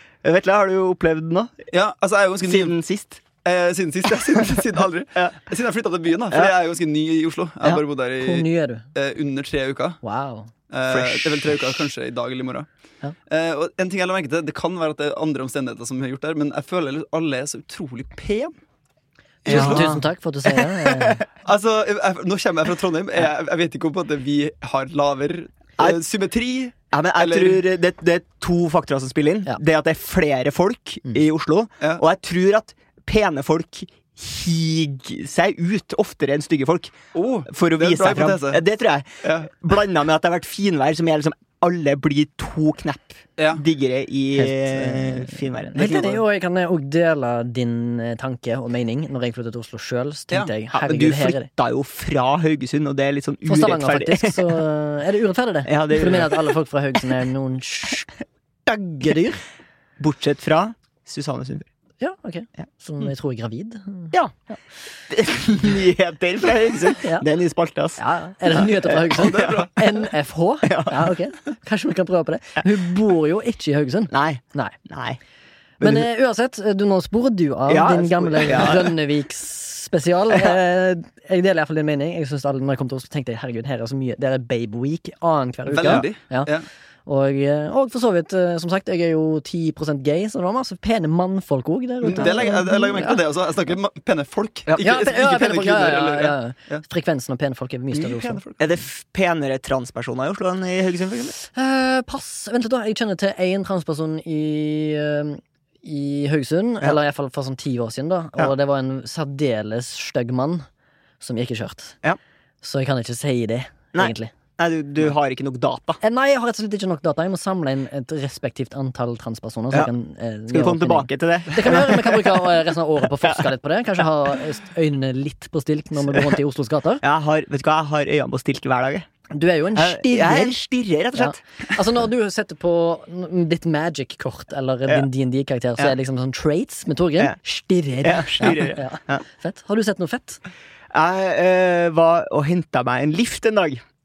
Vetle, har du opplevd noe Ja, altså jeg er jo ganske ny siden sist? eh, Siden sist, ja. Siden, siden aldri. Ja. Siden jeg flytta til byen, da. For Ja. jeg er jo ganske ny i Oslo. Jeg Ja. har bare bodd her Hvor i ny er du? eh, under tre uker. Wow. Eh, Fresh. det er vel tre uker, kanskje i dag eller i morgen. Ja. Eh, og en ting jeg la merke til, Det kan være at det er andre omstendigheter som har gjort det, men jeg føler at alle er så utrolig pene. Tusen, Ja. tusen takk for at du sier det. Eh, Altså, jeg, jeg, nå kommer jeg fra Trondheim. Jeg, jeg vet ikke om på en måte vi har lavere Nei. eh, symmetri. Ja, men jeg Eller- tror det, det er to faktorer som spiller inn. Ja. Det at det er flere folk i Oslo. Mm. Ja. Og jeg tror at pene folk higer seg ut oftere enn stygge folk. Oh, For å Det er en vise seg bra fram. hypotese. Ja, Det tror jeg. ja. Blanda med at det har vært finvær, som gjør liksom alle blir to knepp Ja. diggere i Helt, eh, eh, finværet. Helt enig, og jeg kan òg dele din eh, tanke og mening. Når jeg flyttet til Oslo sjøl, Ja. tenkte jeg Ja, men du herregud, her er det flytta jo fra Haugesund, og det er litt sånn Fra Stavanger, urettferdig. faktisk, så eh, er det urettferdig, det. Ja, det er For du mener at alle folk fra Haugesund er noen stygge dyr? Bortsett fra Susanne Sundby. Ja, ok. Ja. Som jeg tror er gravid. Ja. Nyheter fra Haugesund. Ja. Det er en ny spalte, ass. Ja, ja. Er det nyheter fra Haugesund? Det er bra. NFH? Ja, ok. Kanskje vi kan prøve på det. Men hun bor jo ikke i Haugesund. Nei. Nei. Nei. Men Men- eh, uansett, eh, du, nå sporer du av Ja, din jeg sporer- gamle ja. Rønneviks-spesial. Eh, jeg deler iallfall din mening. Jeg synes alle, når jeg kom til Oslo, tenkte jeg herregud, her er så mye. Det er Babe Week annenhver uke. Veldig. Ja. Ja. Og, eh, og for så vidt, eh, som sagt, jeg er jo 10 gay, så det var masse pene mannfolk òg der ute. Det legger, jeg, jeg legger merke til det også. Jeg snakker om pene folk, ikke, Ja, pe- ja, ikke pene folk, ja, kvinner. ja, eller- ja, ja. Frekvensen av pene folk er mye større i Mye Oslo. pene folk. Er det f- penere transpersoner i Oslo enn i Haugesund? For eksempel? Eh, pass. Vent litt, da. Jeg kjenner til én transperson i eh, i Haugesund, Ja. eller iallfall for sånn ti år siden, da. Og Ja. det var en særdeles stygg mann som gikk i skjørt. Ja. Så jeg kan ikke si det, Nei. egentlig. Nei, du, du har ikke nok data. Eh, Nei, jeg har rett og slett ikke nok data. Jeg må samle inn et respektivt antall transpersoner. Så Ja. jeg kan, eh, Skal gjøre vi komme opp min- tilbake til det? Det kan vi gjøre. Vi kan bruke eh, resten av året på å forske litt på det. Kanskje ha øynene litt på stilk når vi går rundt i Oslos gater. Jeg har, vet du hva, jeg har øynene på stilt hver dag. jeg. Du er jo en Eh, Jeg, jeg er stirrer. en stirrer, rett og Ja. slett. Altså Når du setter på n- ditt magic-kort eller Ja. din DND-karakter, så Ja. er det liksom sånn traits med Torgrim. Ja. Stirrer. Ja, stirrer, Ja, ja. Ja. Fett. Har du sett noe fett? Jeg eh, var og henta meg en lift en dag.